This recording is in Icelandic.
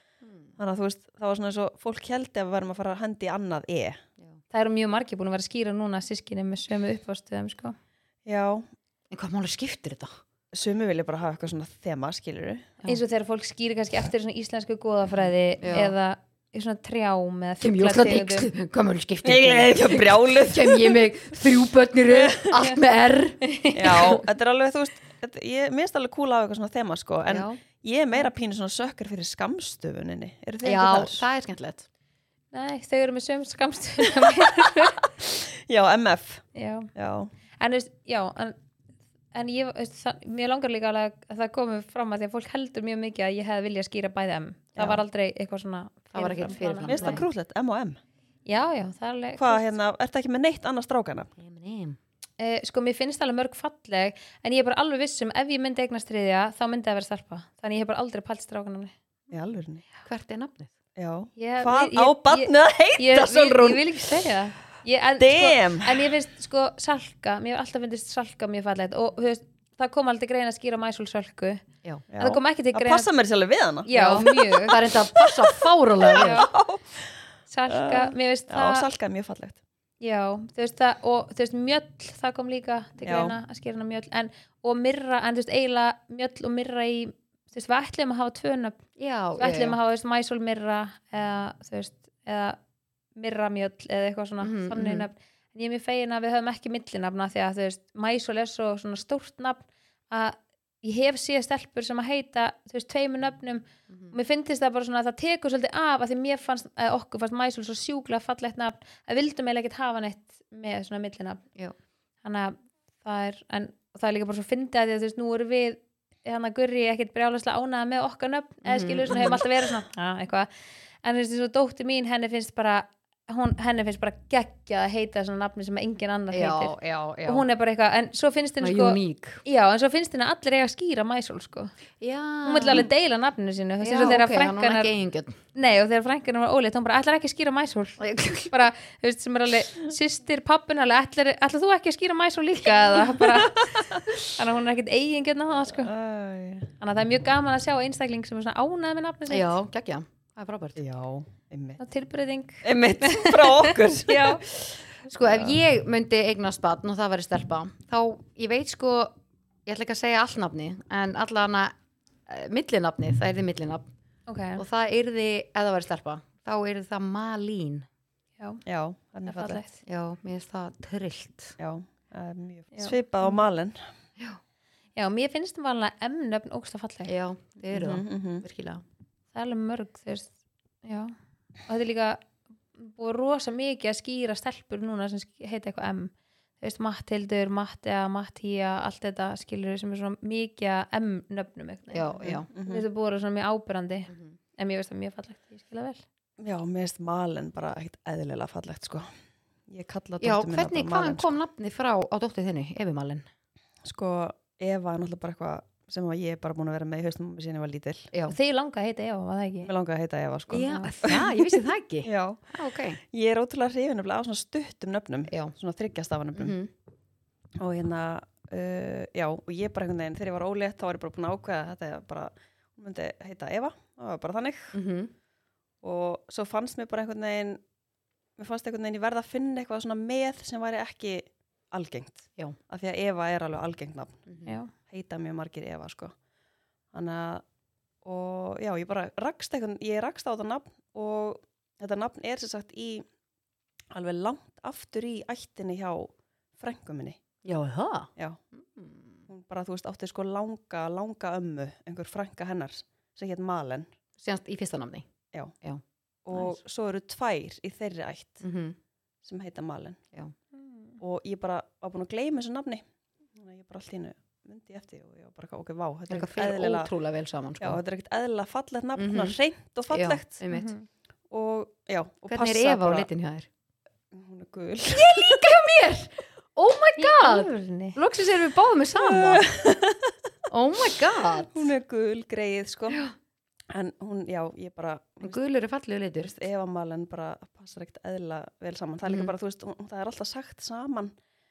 þannig að þú veist, það var svona eins og fólk heldi að við verðum að fara að hendi annað e það eru mjög margir búin að vera að skýra núna sískinni með sömu uppástuðum sko. já, En hvað máli skiptir þetta? sumi vilja bara hafa eitthvað svona þema, skilur eins og þegar fólk skýri kannski eftir svona íslensku góðafræði Já. eða í svona trjám eða Kem ég ósla fuglategundum. text, hvað máli skiptir ekki að brjálu Kem ég með þrjú börnir allt með R já, þetta er alveg, þú veist þetta, ég minnst alveg kúla að hafa eitthvað svona þema sko, en Já. ég er meira pínu svona sökkar fyrir skamstöfuninni eru þið Já, ekki þar? það er skemmtilegt Nei, þau eru með sömu skamstuðum já, MF Já, já, en þú veist, já en, en ég, veist, það, mér langar líka alveg að það komi fram að því að fólk heldur mjög mikið að ég hefði viljað skýra bæði M það Já. var aldrei eitthvað svona Það var ekkert fyrirfram fyrirfram. minnst planað. það krúllett, M og M já, já, það er alveg hvað hérna, ertu ekki með neitt annars strákana? Eh, sko, mér finnst alveg mörg falleg en ég er bara alveg viss um ef ég myndi eignast þriðja þá myndi það vera stelpa þannig ég hef bara aldrei pælt strákanamni í alvörni Hvert er nafnið? Já. Ég- Hvað ég- á ég- barnið að ég, heita, vil, ég Solrún? vil ekki segja það ég, en, Damn. Sko, en ég finnst sko salka mér hef alltaf finnst salka mjög fallegt og þú veist, það kom aldrei greina að skýra mæsul sölku en Já. það kom ekki til Það greina passa mér sérlega við hana. já, mjög Það er enda að passa fáralega vel. já. salka, mér finnst Já, það salka er mjög fallegt. já, þú veist það og þú veist mjöll, það kom líka til Já. greina að skýra hana mjöll en, og myrra, en þú veist eiginlega mjöll og myrra í þú veist, við ætlum að hafa tvöna Já, við já, ætlum já. að hafa þú veist, mæsul myrra eða, þú veist, eða myrra mjöll eða eitthvað svona Mhm, þannig mhm. nöfn en ég er mjög fegin að við höfum ekki millinafna því að þú veist, mæsul er svo svona stórt nafn að ég hef síða stelpur sem að heita þú veist, tveimur nöfnum Mhm. og mér finnst það bara svona að það tekur svolítið af að því mér fannst, að okkur fannst mæsul svo sjúklega fallegt nafn að við vildum eiginlega ekkert hafa neitt með svona millinafn Já. þannig að það er, en það er líka bara svo fyndið að því að þú veist, nú eru við þannig að Gurri ekkert brjálaslega ánaða með okkar nöfn eða Mhm. skilur, svona hefum alltaf verið svona "Ah, eitthvað, en þú veist, eins og dóttir mín henni finnst bara, hún, henni finnst bara geggjað að heita svona nafni sem engin annar já, heitir, já, já. og hún er bara eitthvað en svo finnst henni sko Svona uník. já, en svo finnst henni að allir eiga að skýra mæsól sko, Já. hún vil alveg deila nafninu sínu, þess Já, að þeirra ok, hann er frænkanar ekki eigingjöld. nei, og þeirra frænkanar var óleitt, hún bara ætlar ekki að skýra mæsól bara, þú veist, sem er alveg sýstir pappin alveg, ætlar, ætlar þú ekki að skýra mæsól líka eða bara, þannig að hún er ekkert eigin getna það sko Æ, Þannig að það er mjög gaman að sjá einstakling sem er svona ánæð með nafnum Já, geggja. Það er frábært. Já, einmitt. Tilbreyting. Einmitt, frá okkur. Já. Sko, ef ég myndi eignast batn og það væri stelpa, þá, ég veit sko, ég ætla ekki að segja allnafni, en allan að millinafni, það er því millinafn. Ok. Og það er því, ef það væri stelpa, þá er það Malín. Já. Já, það er Það mjög er fallegt. fallegt. Já, mér finnst það trillt. Já, það er mjög Já. svipað á malin. Já, mér finnst það vanlega M-nöfn ógsta falleg. Já, þið eru það, -hmm. virkilega. Það er alveg mörg, þú veist. Já. Og þetta er líka búið rosa mikið að skýra stelpur núna sem sk- heita eitthvað M. Þú veist, Mattildur, Mattea, Mattia, allt þetta skilur sem er svona mikið að M-nöfnum. einhvern veginn. Já, já. Mér finnst það búið að vera svona mjög ábyrrandi. Mhm. En mér finnst það mjög fallegt, ég skilja vel. Já, mér finnst malin bara ekkert eðlilega fallegt, sko. Ég kalla Já, dóttur mína bara hvernig, sko. hvaðan malin. kom nafni frá á dóttu þinni, Evi Malin? Sko. sko, Eva er náttúrulega bara eitthvað sem að ég er bara búin að vera með í haustum síðan ég var lítil. Já. Og þið langa að heita Eva, var það ekki? Mér langar að heita Eva, sko. Já, það, ég vissi það ekki. Já. Já, ok. Ég er ótrúlega hrifin af svona stuttum nöfnum, Já. svona þryggjastafanöfnum. Mhm. og hérna uh, já, og ég bara einhvern veginn, þegar ég var ólétt þá var ég bara búin að ákveða að þetta er bara hún myndi heita Eva, það var bara þannig Mhm. og svo fannst mér bara einhvern veginn mér fannst einhvern veginn ég verða að finna eitthvað svona með sem væri ekki algengt Já. af því að Eva er alveg algengt nafn Mhm. Já. heita mjög margir Eva sko þannig að og já, ég bara rakst einhvern, ég rakst á þetta nafn og þetta nafn er sem sagt í alveg langt aftur í ættinni hjá frængum minni Já, það. já Mm. hún bara, þú veist, átti sko langa, langa ömmu, einhver frænka hennar sem hétt Malen Sérst í fyrsta namni. og svo eru tvær í þeirri ætt Mm -hmm. sem heita Malen Mm. og ég bara var búin að gleyma þessu nafni og ég bara allt í hennu myndi ég eftir því og ég var bara, ok, vá, þetta er Það ekkert fyrir eðlilega ótrúlega vel saman, sko. já, þetta er ekkert eðlilega fallegt nafn, Mhm. mm reynd og fallegt Já, einmitt. Mhm. og, já, og Hvernig er passar Eva á litin hjá þér? hún er gul Oh my god! Alvörni. Loksins erum við báðum með saman. oh my god! hún er gul, greið, sko en hún, já, ég bara Gulur er fallegu litur. veist, e- Eva Malen bara passar ekkert eðla vel saman. Það er líka Mhm. bara, þú veist, hún, það er alltaf sagt saman